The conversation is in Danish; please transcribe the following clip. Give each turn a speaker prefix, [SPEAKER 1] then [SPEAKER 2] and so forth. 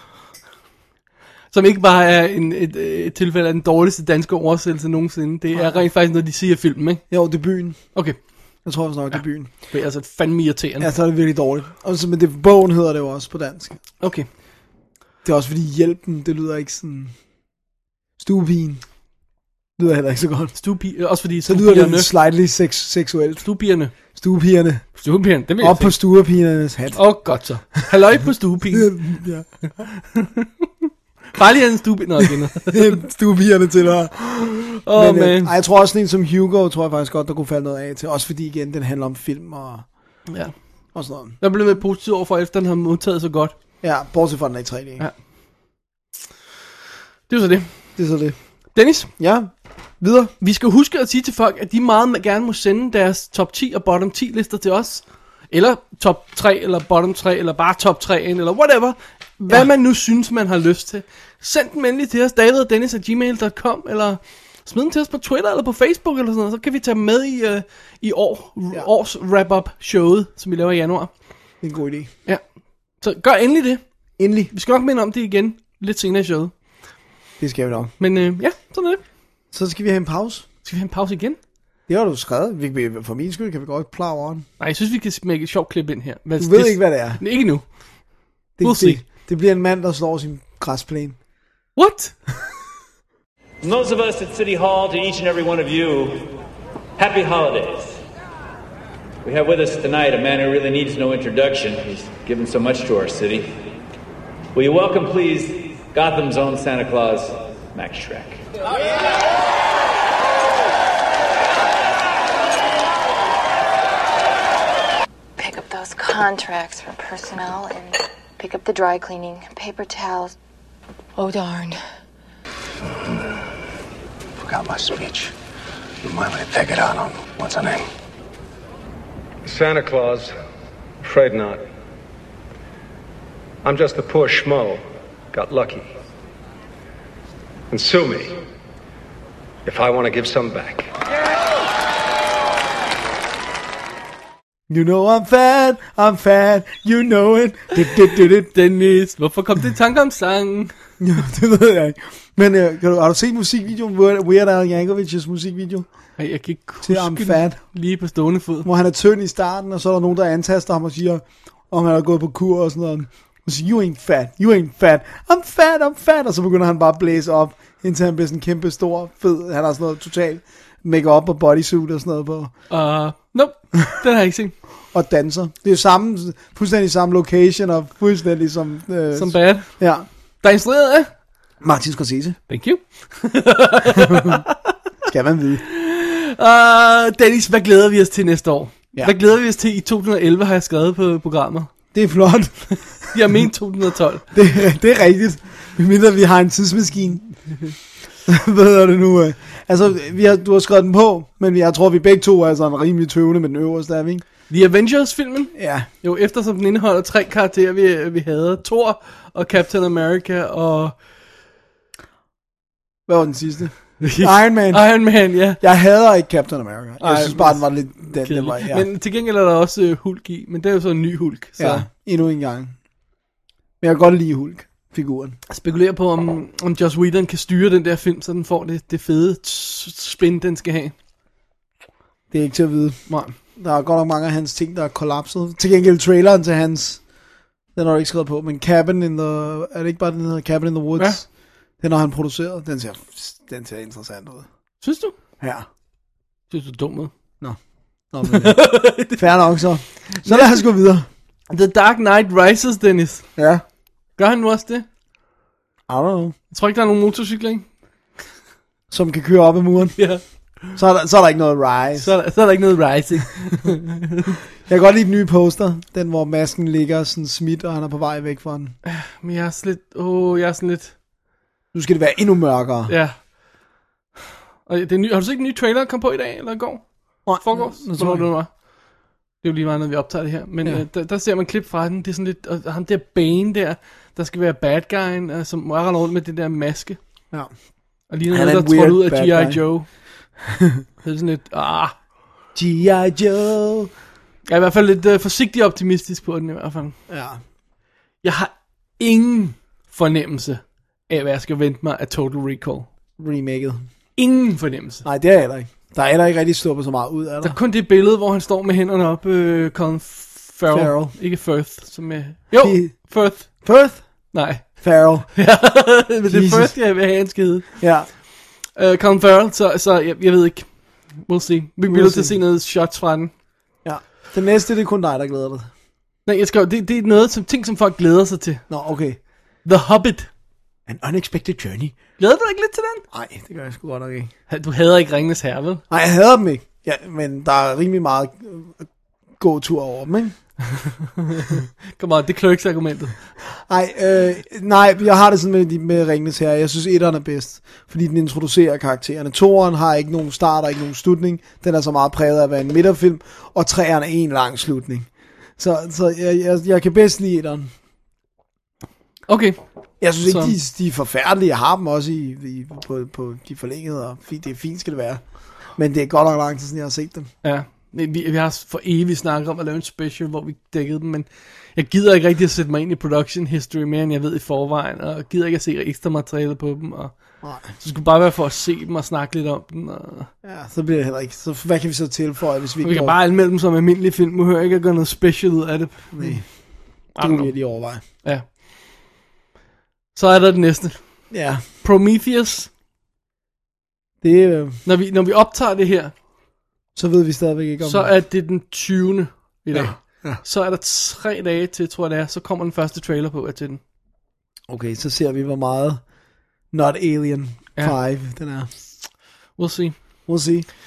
[SPEAKER 1] Som ikke bare er en, et, et tilfælde af den dårligste danske oversættelse nogensinde. Det er rent faktisk noget, de siger i filmen, ikke?
[SPEAKER 2] Jo, det er byen.
[SPEAKER 1] Okay,
[SPEAKER 2] Jeg tror også nok, det er byen.
[SPEAKER 1] det er altså fandme irriterende.
[SPEAKER 2] Ja, så er det virkelig dårligt. Og så, men det, bogen hedder det jo også på dansk.
[SPEAKER 1] Okay.
[SPEAKER 2] Det er også fordi hjælpen, det lyder ikke sådan... Stuepigen. Lyder heller ikke så godt.
[SPEAKER 1] Stupi, også fordi
[SPEAKER 2] Så lyder det slightly sex, seksuelt.
[SPEAKER 1] stupierne,
[SPEAKER 2] Stuepigerne.
[SPEAKER 1] stupierne, det vil
[SPEAKER 2] Op på stuepigernes hat.
[SPEAKER 1] Åh, oh, godt så. Halløj på stuepien.
[SPEAKER 2] ja.
[SPEAKER 1] Bare lige en stupi. Nå, igen.
[SPEAKER 2] Stuepigerne til dig.
[SPEAKER 1] Åh, oh,
[SPEAKER 2] Men, øh,
[SPEAKER 1] man.
[SPEAKER 2] ej, jeg tror også en som Hugo, tror jeg faktisk godt, der kunne falde noget af til. Også fordi igen, den handler om film og,
[SPEAKER 1] Ja.
[SPEAKER 2] og sådan noget.
[SPEAKER 1] Jeg blev med positiv over for, efter den har modtaget så godt.
[SPEAKER 2] Ja, bortset fra den er i 3D.
[SPEAKER 1] Ja. Det er så det.
[SPEAKER 2] Det er så det.
[SPEAKER 1] Dennis,
[SPEAKER 2] Ja, videre.
[SPEAKER 1] vi skal huske at sige til folk, at de meget gerne må sende deres top 10 og bottom 10 lister til os. Eller top 3, eller bottom 3, eller bare top 3, eller whatever. Hvad
[SPEAKER 2] Ja.
[SPEAKER 1] man nu synes, man har lyst til. Send dem endelig til os, daviddennis.gmail.com, eller smid dem til os på Twitter, eller på Facebook, eller sådan noget. Så kan vi tage dem med i, uh, i år,
[SPEAKER 2] Ja.
[SPEAKER 1] års wrap-up showet, som vi laver i januar.
[SPEAKER 2] Det er en god idé.
[SPEAKER 1] Ja. Så gør endelig det.
[SPEAKER 2] Endelig.
[SPEAKER 1] Vi skal nok minde om det igen lidt senere i showet.
[SPEAKER 2] Det skal vi nok.
[SPEAKER 1] Men øh, ja, sådan er det.
[SPEAKER 2] Så skal vi have en pause.
[SPEAKER 1] Skal vi have en pause igen?
[SPEAKER 2] Det har du skrevet. Vi, vi- for min skyld kan vi godt plage over den.
[SPEAKER 1] Nej, jeg synes, vi kan smække et sjovt klip ind her. Hvad,
[SPEAKER 2] Du ved ikke, hvad det er.
[SPEAKER 1] Nej, Ikke nu.
[SPEAKER 2] Det,
[SPEAKER 1] We'll see.
[SPEAKER 2] det, det bliver en mand, der slår sin græsplæne.
[SPEAKER 1] What?
[SPEAKER 3] From those of us at City Hall to each and every one of you, happy holidays. We have with us tonight a man who really needs no introduction. He's given so much to our city. Will you welcome, please, Gotham's own Santa Claus, Max Shrek?
[SPEAKER 4] Pick up those contracts for personnel and pick up the dry cleaning, paper towels. Oh, darn.
[SPEAKER 5] Forgot my speech. You might want to take it out on what's her name?
[SPEAKER 6] Santa Claus? Afraid not. I'm just a poor schmo. Got lucky. And sue me if I want to give some back.
[SPEAKER 2] You know I'm fat, I'm fat, you know it. Det, det, det, det.
[SPEAKER 1] Dennis, hvorfor kom det i tanke om sangen?
[SPEAKER 2] Ja, det ved jeg ikke. Men øh, kan du, har du set musikvideoen, Weird Al Yankovic's musikvideo?
[SPEAKER 1] Ej, jeg kan ikke
[SPEAKER 2] Til
[SPEAKER 1] huske
[SPEAKER 2] I'm Fat.
[SPEAKER 1] lige på stående fod.
[SPEAKER 2] Hvor han er tynd i starten, og så er der nogen, der antaster ham og siger, om han er gået på kur og sådan noget. Siger, you ain't fat, you ain't fat, I'm fat, I'm fat. Og så begynder han bare at blæse op, indtil han bliver sådan kæmpe stor, fed. Han har sådan noget totalt make-up og bodysuit og sådan noget på.
[SPEAKER 1] Uh, nope, den har jeg ikke set.
[SPEAKER 2] Og danser. Det er samme, fuldstændig samme location, og fuldstændig som... Øh,
[SPEAKER 1] Som bad.
[SPEAKER 2] Ja.
[SPEAKER 1] Der er instrueret af.
[SPEAKER 2] Martin Scorsese.
[SPEAKER 1] Thank you.
[SPEAKER 2] Skal man vide.
[SPEAKER 1] Uh, Dennis, hvad glæder vi os til næste år?
[SPEAKER 2] Ja.
[SPEAKER 1] Hvad glæder vi os til i 2011, har jeg skrevet på programmet.
[SPEAKER 2] Det er flot.
[SPEAKER 1] Jeg mener 2012.
[SPEAKER 2] Det, det er rigtigt. Mindre vi har en tidsmaskine. Hvad er det nu? øh? Altså, vi har, du har skrevet den på, men jeg tror, vi begge to er sådan rimelig tøvende med den øverste, er vi ikke?
[SPEAKER 1] The Avengers-filmen.
[SPEAKER 2] Ja.
[SPEAKER 1] Jo, eftersom den indeholder tre karakterer, vi, vi havde. Thor og Captain America og...
[SPEAKER 2] Hvad var den sidste? Iron Man.
[SPEAKER 1] Iron Man, ja.
[SPEAKER 2] Jeg hader ikke Captain America. Jeg
[SPEAKER 1] Ej,
[SPEAKER 2] synes bare, den var lidt... Den, den var, ja.
[SPEAKER 1] Men til gengæld er der også uh, Hulk i, men det er jo så en ny Hulk. Så
[SPEAKER 2] ja, endnu en gang. Men jeg kan godt lide Hulk-figuren.
[SPEAKER 1] spekulerer på, om, om Joss Whedon kan styre den der film, så den får det, det fede spin, den skal have.
[SPEAKER 2] Det er ikke til at vide.
[SPEAKER 1] Nej.
[SPEAKER 2] Der er godt nok mange af hans ting, der er kollapset. Til gengæld traileren til hans... Den har du ikke skrevet på, men Cabin in the... Er det ikke bare den hedder Cabin in the Woods?
[SPEAKER 1] Ja.
[SPEAKER 2] Den har han produceret. Den ser, den ser interessant ud.
[SPEAKER 1] Synes du?
[SPEAKER 2] Ja.
[SPEAKER 1] Synes du er dum ud?
[SPEAKER 2] Nå, men, ja. Fair nok så. Så lad os gå videre.
[SPEAKER 1] The Dark Knight Rises, Dennis.
[SPEAKER 2] Ja.
[SPEAKER 1] Gør han nu også det?
[SPEAKER 2] I don't know.
[SPEAKER 1] Jeg tror ikke, der er nogen motorcykler, ikke?
[SPEAKER 2] Som kan køre op ad muren.
[SPEAKER 1] Ja.
[SPEAKER 2] Så er der, så er der ikke noget rise.
[SPEAKER 1] Så er der, så er der ikke noget rising.
[SPEAKER 2] Jeg kan godt lide den nye poster. Den, hvor masken ligger sådan smidt, og han er på vej væk fra den.
[SPEAKER 1] Men jeg er sådan lidt... Åh, oh, jeg er sådan lidt...
[SPEAKER 2] Nu skal det være endnu mørkere.
[SPEAKER 1] Ja. Og det er ny, har du set den nye trailer, der kom på i dag, eller i går?
[SPEAKER 2] Nej,
[SPEAKER 1] Forgårs?
[SPEAKER 2] nu
[SPEAKER 1] Så
[SPEAKER 2] tror
[SPEAKER 1] var det
[SPEAKER 2] jeg.
[SPEAKER 1] var. Det er jo lige meget, når vi optager det her. Men
[SPEAKER 2] Ja.
[SPEAKER 1] øh, der, der, ser man klip fra den. Det er sådan lidt... Og ham der Bane der, der skal være bad guyen, øh, som render rundt med det der maske.
[SPEAKER 2] Ja.
[SPEAKER 1] Og lige noget,
[SPEAKER 2] er
[SPEAKER 1] der trådte ud af G.I. Joe. det er sådan lidt... Ah.
[SPEAKER 2] G.I. Joe.
[SPEAKER 1] Jeg er i hvert fald lidt øh, forsigtig optimistisk på den i hvert fald.
[SPEAKER 2] Ja.
[SPEAKER 1] Jeg har ingen fornemmelse af, hvad jeg skal vente mig af Total Recall.
[SPEAKER 2] Remaket.
[SPEAKER 1] Ingen fornemmelse.
[SPEAKER 2] Nej, det er heller ikke. Der er heller ikke rigtig sluppet så meget ud af
[SPEAKER 1] Der
[SPEAKER 2] der.
[SPEAKER 1] er kun det billede, hvor han står med hænderne op, øh, Colin Farrell.
[SPEAKER 2] Farrell.
[SPEAKER 1] Ikke Firth, som er... Jo,
[SPEAKER 2] He-
[SPEAKER 1] Firth.
[SPEAKER 2] Firth?
[SPEAKER 1] Nej.
[SPEAKER 2] Farrell.
[SPEAKER 1] Men det er
[SPEAKER 2] Jesus.
[SPEAKER 1] Firth, jeg vil have, han hedde.
[SPEAKER 2] Ja.
[SPEAKER 1] Uh, Colin Farrell, så, så jeg, jeg ved ikke. We'll see. Vi bliver nødt til at se noget shots fra den.
[SPEAKER 2] ja. Det næste, det er kun dig, der glæder dig.
[SPEAKER 1] Nej, jeg skal, det, det er noget, som, ting, som folk glæder sig til.
[SPEAKER 2] Nå, okay.
[SPEAKER 1] The Hobbit.
[SPEAKER 2] An unexpected journey.
[SPEAKER 1] Glæder du dig ikke lidt til den?
[SPEAKER 2] Nej, det gør jeg sgu godt nok ikke.
[SPEAKER 1] Du hader ikke Ringenes Herre, vel?
[SPEAKER 2] Nej, jeg hader dem ikke. Ja, men der er rimelig meget øh, god tur over dem, ikke?
[SPEAKER 1] Kom on, det er Clerks argumentet.
[SPEAKER 2] Nej, øh, nej, jeg har det sådan med, med Ringnes her. Jeg synes, etteren er bedst, fordi den introducerer karaktererne. Toeren har ikke nogen start og ikke nogen slutning. Den er så meget præget af at være en midterfilm, og treeren er en lang slutning. Så, så jeg, jeg, jeg kan bedst lide etteren.
[SPEAKER 1] Okay.
[SPEAKER 2] Jeg synes ikke,
[SPEAKER 1] Så-
[SPEAKER 2] de, de er forfærdelige. Jeg har dem også i, i, på, på de forlængede, og det er fint skal det være. Men det er godt nok lang tid siden, jeg har set dem.
[SPEAKER 1] Ja, vi, vi har for evigt snakket om at lave en special, hvor vi dækkede dem, men jeg gider ikke rigtig at sætte mig ind i production history mere, end jeg ved i forvejen, og gider ikke at se ekstra materiale på dem, og
[SPEAKER 2] Nej.
[SPEAKER 1] så det skulle bare være for at se dem og snakke lidt om dem, og
[SPEAKER 2] Ja, så bliver det heller ikke. Så hvad kan vi så tilføje, hvis vi
[SPEAKER 1] vi
[SPEAKER 2] ikke
[SPEAKER 1] kan
[SPEAKER 2] går-
[SPEAKER 1] bare anmelde dem som almindelige film, nu hører jeg ikke at gøre noget special ud af det.
[SPEAKER 2] Nej, det
[SPEAKER 1] know.
[SPEAKER 2] vi lige overveje.
[SPEAKER 1] Ja. Så er der det næste.
[SPEAKER 2] Ja.
[SPEAKER 1] Prometheus.
[SPEAKER 2] Det, øh,
[SPEAKER 1] Når vi, når vi optager det her,
[SPEAKER 2] så ved vi stadigvæk ikke om
[SPEAKER 1] så er det den 20. i dag.
[SPEAKER 2] Ja, ja.
[SPEAKER 1] Så er der tre dage til, tror jeg det er, så kommer den første trailer på til den.
[SPEAKER 2] Okay, så ser vi, hvor meget Not Alien 5
[SPEAKER 1] Ja.
[SPEAKER 2] den er.
[SPEAKER 1] We'll see.
[SPEAKER 2] We'll see.